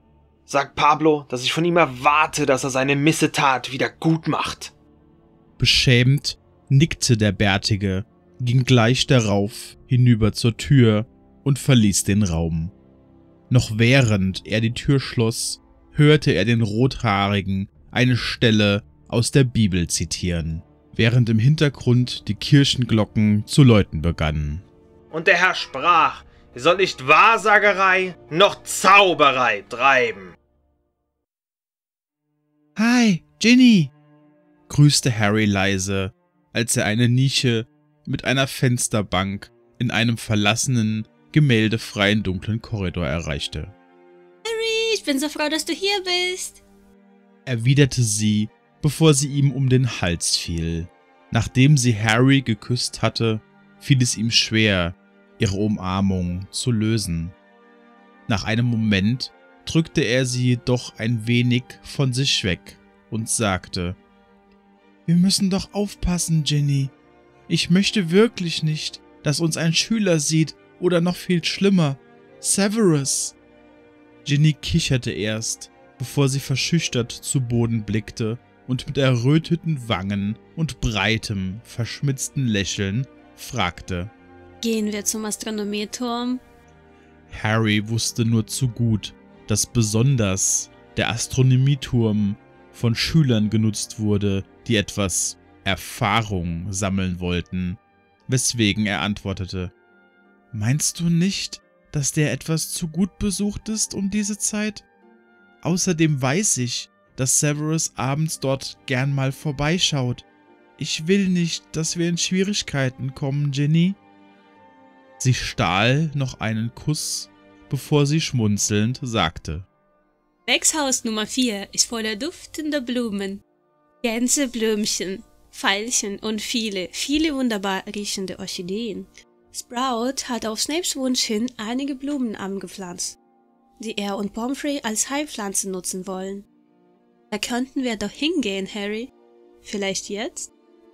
Sag Pablo, dass ich von ihm erwarte, dass er seine Missetat wieder gut macht. Beschämt nickte der Bärtige, ging gleich darauf hinüber zur Tür und verließ den Raum. Noch während er die Tür schloss, hörte er den Rothaarigen eine Stelle aus der Bibel zitieren, während im Hintergrund die Kirchenglocken zu läuten begannen. Und der Herr sprach, ihr sollt nicht Wahrsagerei noch Zauberei treiben. Hi, Ginny! grüßte Harry leise, als er eine Nische mit einer Fensterbank in einem verlassenen, gemäldefreien dunklen Korridor erreichte. Harry, ich bin so froh, dass du hier bist. erwiderte sie, bevor sie ihm um den Hals fiel. Nachdem sie Harry geküsst hatte, fiel es ihm schwer, ihre Umarmung zu lösen. Nach einem Moment drückte er sie jedoch ein wenig von sich weg und sagte, Wir müssen doch aufpassen, Ginny. Ich möchte wirklich nicht, dass uns ein Schüler sieht oder noch viel schlimmer, Severus. Ginny kicherte erst, bevor sie verschüchtert zu Boden blickte und mit erröteten Wangen und breitem, verschmitzten Lächeln fragte. Gehen wir zum Astronomieturm? Harry wusste nur zu gut, dass besonders der Astronomieturm von Schülern genutzt wurde, die etwas Erfahrung sammeln wollten, weswegen er antwortete, Meinst du nicht, dass der etwas zu gut besucht ist um diese Zeit? Außerdem weiß ich, dass Severus abends dort gern mal vorbeischaut. Ich will nicht, dass wir in Schwierigkeiten kommen, Ginny. Sie stahl noch einen Kuss, bevor sie schmunzelnd sagte. Wechshaus Nummer 4 ist voller duftender Blumen. Gänseblümchen, Veilchen und viele, viele wunderbar riechende Orchideen. Sprout hat auf Snapes Wunsch hin einige Blumen angepflanzt, die er und Pomfrey als Heilpflanzen nutzen wollen. Da könnten wir doch hingehen, Harry. Vielleicht jetzt?